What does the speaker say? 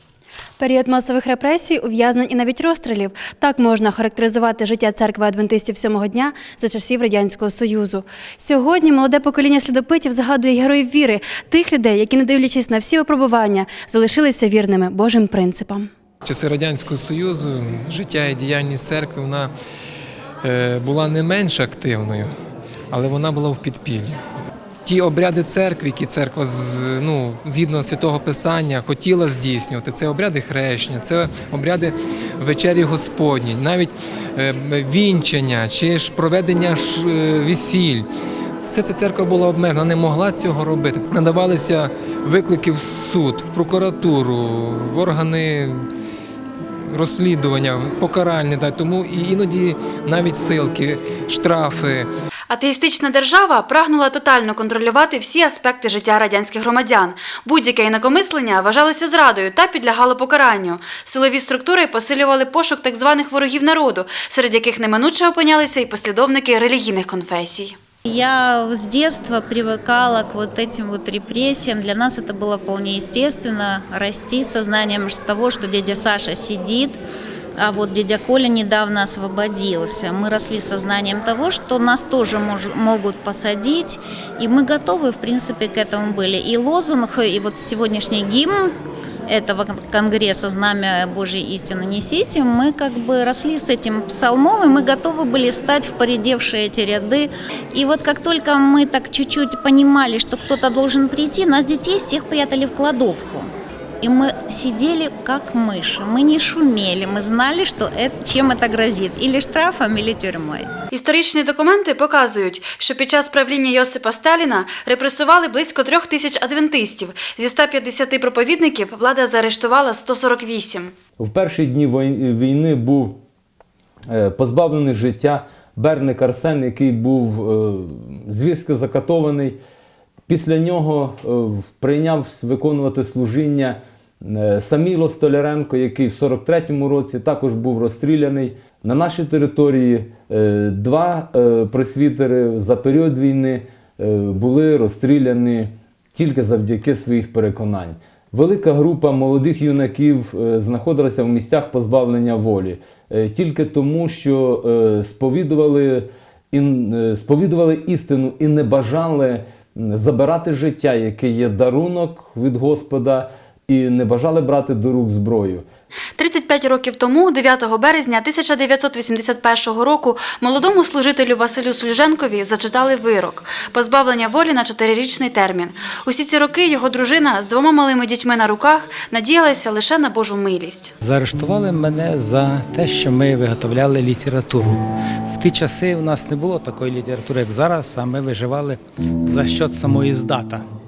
Період масових репресій, ув'язнень і навіть розстрілів так можна характеризувати життя церкви адвентистів сьомого дня за часів радянського союзу. Сьогодні молоде покоління слідопитів згадує героїв віри, тих людей, які, не дивлячись на всі випробування, залишилися вірними Божим принципам. Часи Радянського Союзу життя і діяльність церкви вона е, була не менш активною, але вона була в підпіллі. Ті обряди церкви, які церква з- ну, згідно святого Писання хотіла здійснювати, це обряди хрещення, це обряди вечері Господні, навіть е, вінчення чи ж проведення е, весіль. Все це церква була обмежена, не могла цього робити. Надавалися виклики в суд, в прокуратуру, в органи розслідування, покаральні, тому і іноді навіть силки, штрафи. Атеїстична держава прагнула тотально контролювати всі аспекти життя радянських громадян. Будь-яке інакомислення вважалося зрадою та підлягало покаранню. Силові структури посилювали пошук так званих ворогів народу, серед яких неминуче опинялися і послідовники релігійних конфесій. Я с детства привыкала к вот этим вот репрессиям. Для нас это было вполне естественно расти сознанием того, что дядя Саша сидит, а вот дядя Коля недавно освободился. Мы росли с сознанием того, что нас тоже мож- могут посадить, и мы готовы, в принципе, к этому были. И лозунг, и вот сегодняшний гимн этого конгресса «Знамя Божьей истины несите», мы как бы росли с этим псалмом, и мы готовы были стать в поредевшие эти ряды. И вот как только мы так чуть-чуть понимали, что кто-то должен прийти, нас детей всех прятали в кладовку. И мы сидели как мыши, мы не шумели, мы знали, что это, чем это грозит, или штрафом, или тюрьмой. Історичні документи показують, що під час правління Йосипа Сталіна репресували близько трьох тисяч адвентистів. Зі 150 проповідників влада заарештувала 148. В перші дні війни був е, позбавлений життя Берник Арсен, який був е, звірськи закатований. Після нього е, прийняв виконувати служіння. Саміло Столяренко, який в 43-му році також був розстріляний. На нашій території е, два е, пресвітери за період війни е, були розстріляні тільки завдяки своїх переконань. Велика група молодих юнаків е, знаходилася в місцях позбавлення волі е, тільки тому, що е, сповідували, е, сповідували істину і не бажали забирати життя, яке є дарунок від Господа, і не бажали брати до рук зброю. 35 років тому, 9 березня 1981 року, молодому служителю Василю Сульженкові зачитали вирок – позбавлення волі на чотирирічний термін. Усі ці роки його дружина з двома малими дітьми на руках надіялася лише на Божу милість. Заарештували мене за те, що ми виготовляли літературу. В ті часи в нас не було такої літератури, як зараз, а ми виживали за счет самої здата.